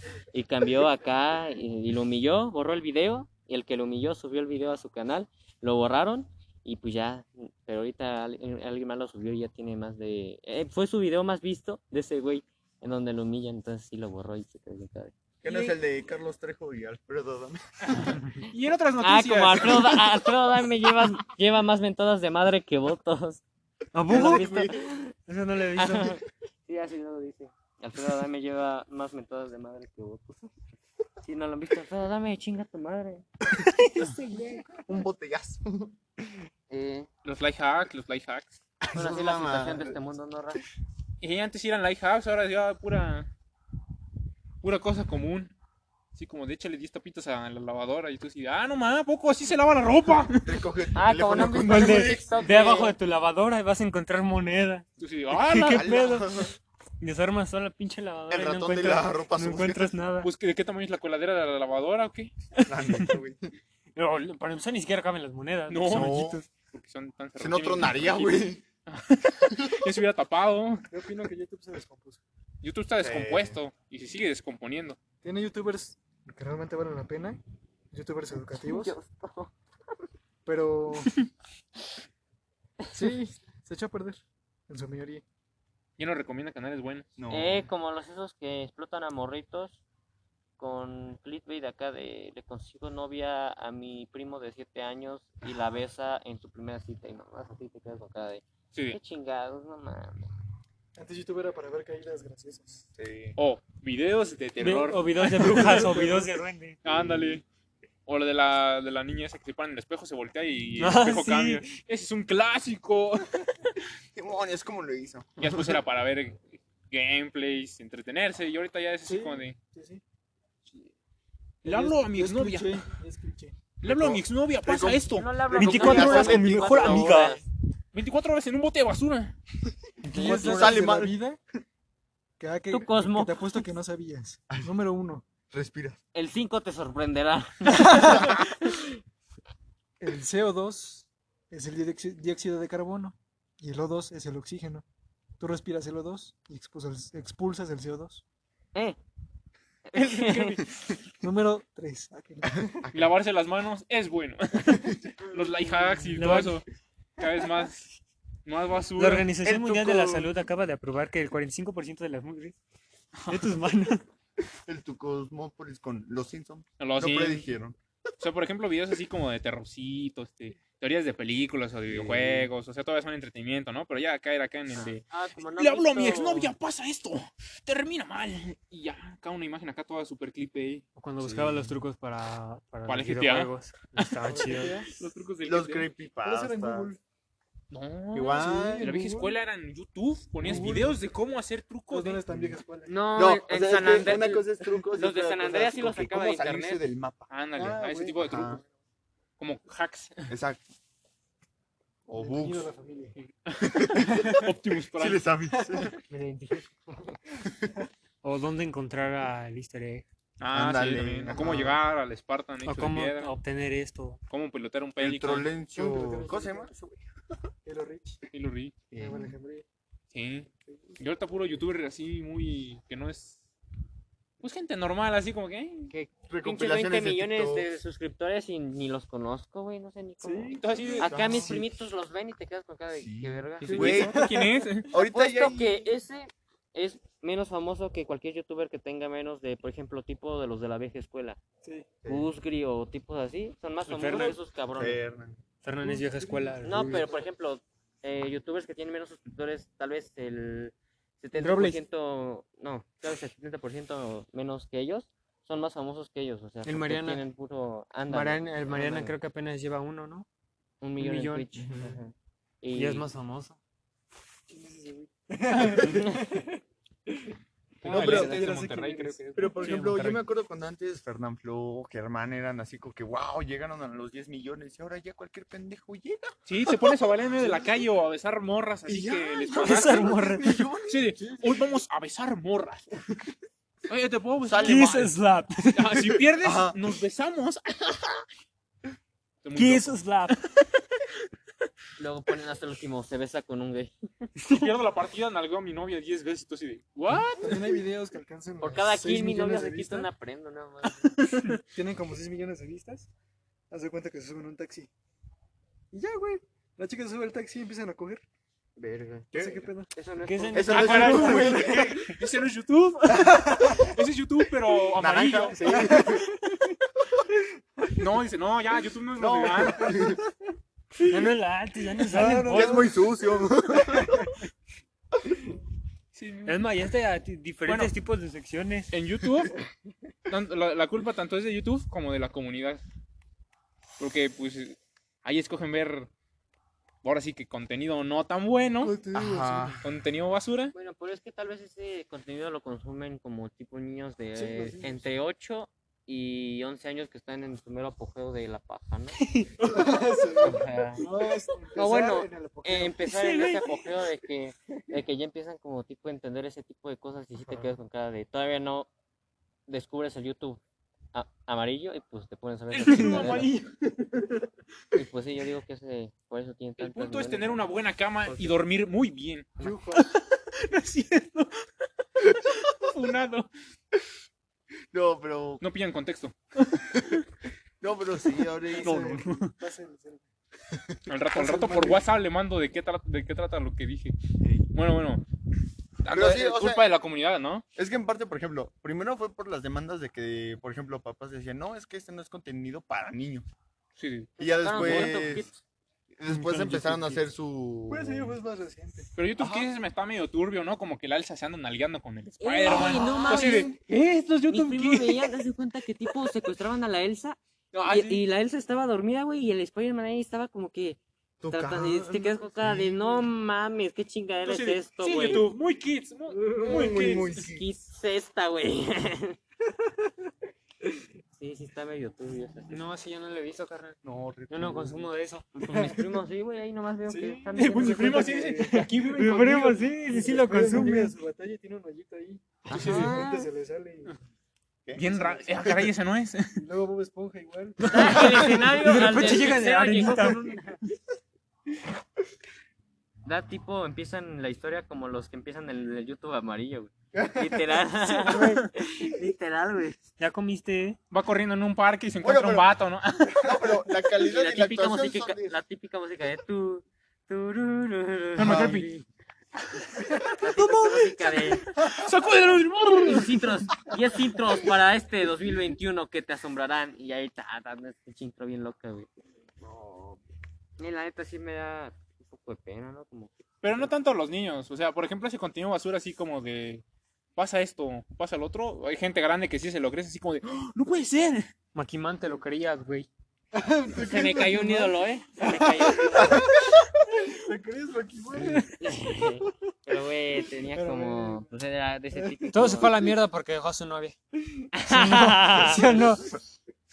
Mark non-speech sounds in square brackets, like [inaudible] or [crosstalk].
y cambió acá y, y lo humilló, borró el video y el que lo humilló subió el video a su canal, lo borraron y pues ya, pero ahorita al- eh, alguien más lo subió y ya tiene más de... eh, fue su video más visto de ese güey en donde lo humillan, entonces sí lo borró y se quedó bien padre. Que no es el de Carlos Trejo y Alfredo Adame. Y en otras Ah, noticias. como Alfredo, Da- Alfredo Dame lleva, lleva más mentadas de madre que votos. ¿A [laughs] ¿No lo poco? has visto? Eso no lo he Ah, visto. Sí, así lo dice. Alfredo Dame lleva más mentadas de madre que votos. Si no lo han visto, Alfredo Dame, chinga tu madre. Un [laughs] botellazo. Eh, Los life hacks, los life hacks. bueno, Eso así es la mamá. situación de este mundo, ¿no, Ra? Y antes eran life hacks, ahora ya pura. pura cosa común. Así como de échale 10 tapitas a la lavadora y tú así, ah, no mames, ¿a poco así se lava la ropa? Recoge tu Ah, como teléfono no han con visto el ese [laughs] de- TikTok De abajo de tu lavadora vas a encontrar moneda. [laughs] Tú así, ah, la- ¿Qué Ala. [laughs] pedo? Desarmas toda la pinche lavadora El y no ratón de encuentras, la ropa no sucia. encuentras nada. pues, ¿de qué tamaño es la coladera de la lavadora o qué? La neta, güey. Pero, para empezar ni siquiera caben las monedas. No. porque son No. hoyitos. Porque son tan Si no cerrochines. tronaría, güey. [laughs] Ya se hubiera tapado. Yo opino que YouTube se descompuso. YouTube está Sí. descompuesto y se sigue descomponiendo. Tiene youtubers que realmente valen la pena, youtubers educativos, pero sí, se echó a perder en su mayoría. Ya no recomienda canales buenos. No. Eh, como los esos que explotan a morritos con clickbait acá de le consigo novia a mi primo de 7 años y la besa en su primera cita y nomás así te quedas con cara de Sí. qué chingados, no mames. Antes YouTube era para ver caídas graciosas. Sí. O videos de Ve- terror. [laughs] O videos de brujas o videos de duende. Ándale. O la de la, de la niña esa que se pone en el espejo, se voltea y [laughs] el Ah, espejo sí. cambia. Ese es un clásico. [laughs] Demonios, ¿cómo lo hizo? Y después era para ver gameplays, entretenerse. Y ahorita ya es así Sí. como de. Sí, sí. Le hablo a mi Es exnovia. cliché, es cliché. Le hablo a mi exnovia, pasa Recom- esto. No le hablo 24 con horas ella, con mi mejor 24 amiga. horas. 24 horas en un bote de basura. Cuatro eso horas sale de la mal. vida que, ah, que- Tu Cosmo. que te apuesto que no sabías. Número uno, Respira. El 5 te sorprenderá. el CO2 es el dióxi- dióxido de carbono y el O2 es el oxígeno. Tú respiras el O2 y expulsas, expulsas el CO2. Eh, [laughs] Número tres, ah, que la- Lavarse las manos es bueno. [laughs] Los life hacks y todo Lavar- eso. Cada vez más. Más La basura. Organización El Mundial de la tuco. Salud acaba de aprobar que el 45% de las mugres de tus manos. El tu Cosmópolis con los Simpsons. Lo no hacían. predijeron. O sea, por ejemplo, videos así como de terrorcitos, de teorías de películas o de videojuegos. O sea, todavía son entretenimiento, ¿no? Pero ya caer acá en el de. ah, como no Le han hablo a mi visto- exnovia, pasa esto. Termina mal. Y ya, acá una imagen acá toda ¿eh? super clip ahí. O [laughs] Cuando buscaba los trucos para, para Para los el GTA. videojuegos. [laughs] Estaban chidos. Los trucos del Los GTA. Pero eso era en creepypastas. Google. No. Igual. En la vieja escuela era en YouTube. Ponías Google. videos de cómo hacer trucos. Pues no de- eres tan vieja escuela. No, No, en o sea, es San que Andrés. una cosa es trucos. y los de otra San cosa Andrés es sí los como que sacaba de cómo salirse internet. del mapa. Ándale, Ah, a ese güey. tipo de Ajá. trucos. Como [laughs] hacks. Exacto. O Bienvenido a bugs. la familia. Optimus Sí Prime. le sabes. Me identifico. O dónde encontrar al Easter egg. Ah, Ándale, sí, también. O ajá. cómo llegar al Spartan hecho O cómo de piedra. obtener esto. Cómo pilotear un El Pelican. trolencio. ¿Cómo se llama? Hello Rich, Y lo rí. Ah, Nueva Alejandría. Sí. Y ahorita puro youtuber así muy... que no es... Pues gente normal, así como que... ¿eh? Que pinches Recopilaciones 20 de millones de, TikTok. suscriptores y ni los conozco, güey. No sé ni cómo. Y todo así de- Acá Ah, mis sí. primitos los ven y te quedas con cara de Sí. qué verga. Dices, Güey. "¿Este ¿Quién [laughs] es? Ahorita ya Puesto hay- que ese es menos famoso que cualquier youtuber que tenga menos de, por ejemplo, tipo de los de la vieja escuela. Sí. Gusgri o tipos así. Son más El famosos Fernan. esos cabrones. Fernan. Fernández Vieja Escuela. No, pero por ejemplo, eh, youtubers que tienen menos suscriptores, tal vez el 70%, no, tal vez el 70% menos que ellos, son más famosos que ellos. O sea, porque Mariana- tienen puro ándale, Mariana, el Mariana ándale, creo que apenas lleva uno, ¿no? un millón, millón. en Twitch. Ujú. ajá. Y es más famoso. ¿Quién es ese güey? No, pero- este es de pero sé Monterrey, quién creo eres. que es, Pero ¿no? por Sí, ejemplo, yo Monterrey. me acuerdo cuando antes Fernán Flo, Germán eran así como que wow, llegaron a los 10 millones y ahora ya cualquier pendejo llega. Sí, se pones a bailar en medio de la calle o a besar morras, así Y ya, que les ya pagas. besar [laughs] morras. Millones. Sí, de, hoy vamos a besar morras. [laughs] Oye, te puedo besar. Sale Kiss mal. Slap. [laughs] Ah, si pierdes, Ajá. nos [laughs] besamos. Estoy muy Kiss loco. Slap. Luego ponen hasta el último, se besa con un gay. Si pierdo la partida, nalgueo a mi novia 10 veces y tú así de, ¿what? También hay videos que alcanzan Por los cada seis kill mi novia millones de se quita vistas. una prenda, nada más. [laughs] Tienen como 6 millones de vistas. Haz de cuenta que se suben a un taxi. Y ya, güey. La chica se sube al taxi y empiezan a coger. Verga. No sé qué pedo. Eso no ¿Qué es es como- en- Eso Ah, no es caray, algo, güey. güey. [laughs] Ese no es [laughs] YouTube. Ese es YouTube, pero amarillo. Naranja. [laughs] No, dice, no, ya, YouTube no es No. lo legal. Ya no es la antes, ya no sale. no, Ya es muy [laughs] sucio. Sí. Es más, ya está a ti- diferentes Bueno. tipos de secciones. En YouTube, tanto- la, la culpa tanto es de YouTube como de la comunidad. Porque, pues, ahí escogen ver, ahora sí que contenido no tan bueno, Ajá. contenido [laughs] basura. Bueno, pero es que tal vez ese contenido lo consumen como tipo niños de Sí, los pues eh, niños. entre 8 y 11 años que están en su mero apogeo de la paja, ¿no? [laughs] O sea, No, es No, Ah, bueno, este, empezar eh, empezar en en el apogeo. Sí, ese güey. apogeo de que, de que ya empiezan como tipo a entender ese tipo de cosas y si te Ajá. quedas con cara de todavía no descubres el YouTube a- amarillo y pues te pones a ver. El esas YouTube chingaderas. amarillo. Y pues sí, yo digo que ese, por eso tiene El tantos punto es millones, tener ¿no? una buena cama Porque- y dormir muy bien. Yujo. [laughs] No es cierto. [laughs] Funado. No, pero No pillan contexto. no, pero sí, ahora dice- No, no, no. Pasa el cel- Al rato, al rato por WhatsApp le mando de qué, tra- de qué trata lo que dije. Ey. Bueno, bueno. Pero Ando- sí, es o culpa sea- de la comunidad, ¿no? [laughs] Es que en parte, por ejemplo, primero fue por las demandas de que, por ejemplo, papás decían, "No, es que este no es contenido para niños." Sí. Y ya Sacaron Roberto después Kids. después Con empezaron a YouTube hacer su Pues sí, fue más reciente. Pero YouTube Ajá. Kids me está medio turbio, ¿no? Como que el alza se anda nalgueando con el Ey, Spider-Man. no Así mames. de, "Eh, estos Mis YouTube primos Kids. veían, haz de cuenta que tipo secuestraban a la Elsa No, Y, ay, Ah, sí. y la Elsa estaba dormida, güey, y el Spider-Man ahí estaba como que. tratando- y te quedas con cara de no mames, qué chingadera Tú es sí de- esto, sí, güey. YouTube, muy kids, muy, muy, Muy, kids. muy. ¿Qué es esta, güey? [laughs] sí, sí, está medio turbio. esa. No, ese yo no lo he visto, carnal. No, Yo no consumo de eso. Con mis primos, sí, güey, ahí nomás veo Sí, que [laughs] pues están. mi metiendo primo cosas, sí güey. dice, aquí vive Mi conmigo". primo sí, sí, sí lo consume. consume. su batalla tiene un hoyito ahí. Sí, de sí. Ajá. repente se le sale. y- Bien raro. Ah, caray, esa no es. [laughs] Y luego Bob Esponja igual. Ah, el escenario De al repente del llega de tercero llegó arenita. con un- [laughs] Da tipo, empiezan la historia como los que empiezan el, el YouTube amarillo, güey. [laughs] Literal. Literal, güey. ¿Ya comiste? Va corriendo en un parque y se encuentra Bueno, un vato, ¿no? [laughs] No, pero la Y calidad la y la típica actuación música, son de... la típica música de tu turururu. No, McCarthy. [laughs] La típica música de ¡Sacúdelo! los intros, 10 intros para este 2021 que te asombrarán. Y ahí está, dando este intro bien loca, güey. Y la neta sí me da un poco de pena, ¿no? Como que Pero no tanto los niños. O sea, por ejemplo, ese contenido basura así como de... Pasa esto, pasa lo otro. Hay gente grande que sí se lo cree así como de... "¡Ah, ¡No puede ser! Maquimán, te lo creías, güey. Se me cayó un ídolo, ¿eh? Se me cayó un ¿Te crees, Rocky? ídolo. [laughs] Pero, güey, tenía Pero, como... güey. Pues era de ese tipo. Todo se fue a la mierda porque dejó a su novia. ¿Sí o no? Ah.